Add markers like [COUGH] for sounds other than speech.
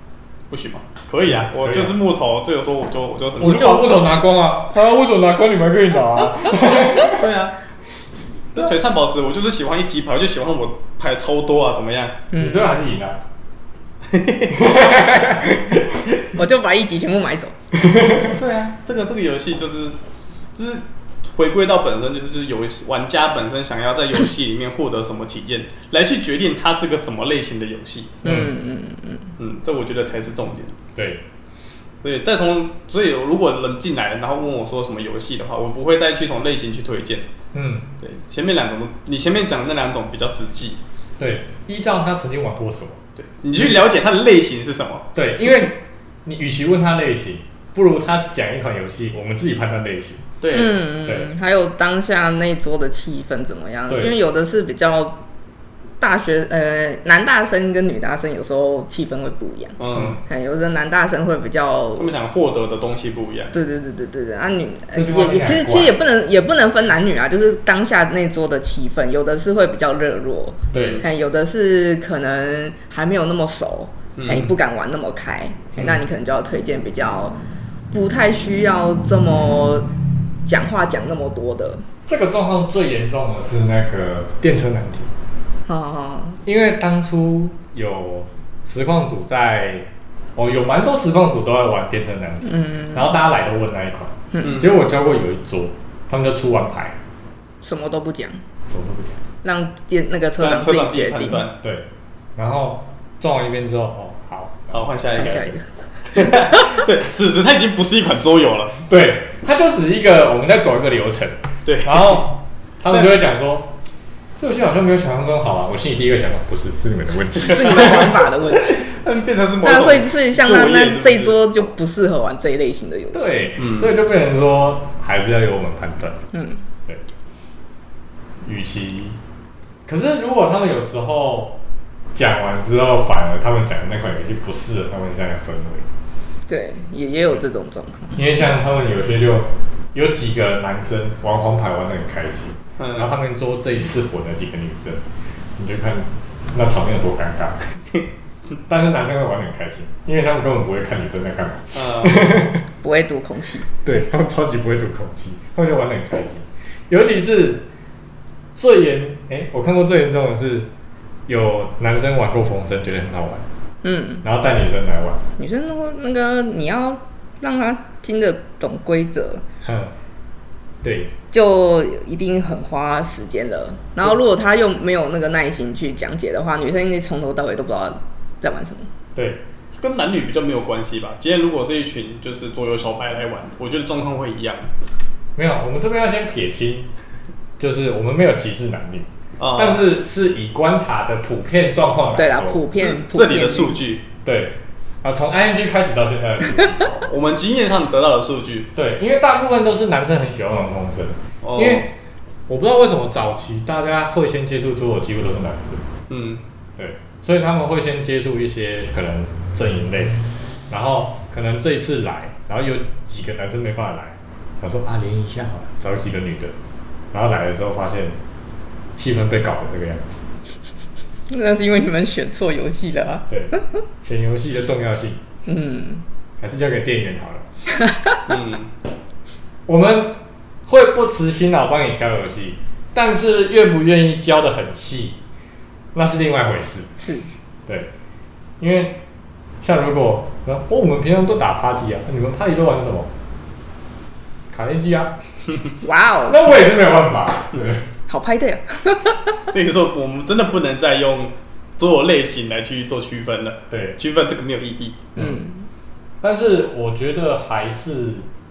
不行吗？可以啊，我可以啊就是木头，这个说我就我就很我就把木头拿光啊！啊，为什么拿光你们还可以拿、啊？对啊。那璀璨宝石，我就是喜欢一级牌，我就喜欢我牌超多啊，怎么样？你嗯，最后还是赢啊了。我就把一集全部买走。对啊，这个这个游戏就是就是回归到本身，就是就是游戏玩家本身想要在游戏里面获得什么体验，来去决定它是个什么类型的游戏。嗯嗯嗯，嗯，这我觉得才是重点。对，所以再从所以如果人进来，然后问我说什么游戏的话，我不会再去从类型去推荐。嗯，对，前面两种你前面讲的那两种比较实际。对，依照他曾经玩过什么。对，你去了解它的类型是什么。对，因为你与其问他类型，不如他讲一款游戏，我们自己判断类型。对，嗯对嗯，还有当下那桌的气氛怎么样？因对为有的是比较大学呃男大生跟女大生有时候气氛会不一样，嗯，哎，有的男大生会比较他。们想获得的东西不一样。对对对对对对，啊女呃这句话也也其听起来实很其实怪也不能也不能分男女啊，就是当下那桌的气氛，有的是会比较热络，对，哎，有的是可能还没有那么熟，哎、嗯不敢玩那么开，哎，那你可能就要推荐比较不太需要这么讲话讲那么多的，嗯这个状况最严重的是那个电车难题，哦，因为当初有实况组在，哦，有蛮多实况组都在玩电车难题，嗯，然后大家来都问那一款，嗯，结果我教过有一桌，他们就出完牌，什么都不讲，什么都不讲。让店那个车长让自车己长自己决判定。断。对，然后撞完一遍之后，哦，好，好，换下一看个。下一 [LAUGHS] 个，对，此时它已经不是一款桌游了。对，它就只是一个我们在走一个流程，对，然后他们就会讲说，这游戏好像没有想象中好玩。啊我心里第一个想法不是，是你们的问题。是你们玩法的问 [LAUGHS] 题。嗯， [LAUGHS] 变成是某对啊，种所以所以像他作业是不那是这一桌就不适合玩这一类型的游戏。， [LAUGHS] 对，嗯所以就变成说，还是要由我们判断。嗯，对，与其，可是如果他们有时候讲完之后，反而他们讲的那款游戏不适合他们现在的氛围，对，也也有这种状况。因为像他们有些就有几个男生玩黄牌玩的很开心，嗯，然后他们说这一次混了几个女生，你就看那场面有多尴尬。 [LAUGHS] 但是男生会玩的很开心，因为他们根本不会看女生在干嘛，嗯，不会读空气，对他们超级不会读空气，他们就玩的很开心。尤其是最严，哎、我看过最严重的是有男生玩过风筝，觉得很好玩，嗯，然后带女生来玩，女生那个那个你要让她听得懂规则，哼，对，就一定很花时间的。然后如果她又没有那个耐心去讲解的话，女生一定从头到尾都不知道在玩什么。对，跟男女比较没有关系吧。今天如果是一群就是桌游小白来玩，我觉得状况会一样没有，我们这边要先撇清，就是我们没有歧视男女，啊。但是是以观察的普遍状况来说，对啦，普遍是普这遍里的数据，对，啊，从 ING 开始到现在的数据，哦我们经验上得到的数据，对，因为大部分都是男生很喜欢玩风筝，哦因为我不知道为什么早期大家会先接触桌游，几乎都是男生，嗯，对，所以他们会先接触一些可能阵营类，然后可能这一次来，然后有几个男生没办法来，他说啊联谊一下好了，找几个女的，然后来的时候发现气氛被搞成这个样子，那是因为你们选错游戏了、啊。对，选游戏的重要性嗯，还是交给店员好了。嗯，我们会不辞辛劳帮你挑游戏，但是愿不愿意教的很细，那是另外一回事。是，对，因为像如果然后哦，我们平常都打 party 啊，那你们 party 都玩什么？卡内基啊，哇哦，那我也是没有办法。对，好派对啊！ [LAUGHS] 所以说我们真的不能再用所有类型来去做区分了，对，区分这个没有意义。嗯，但是我觉得还是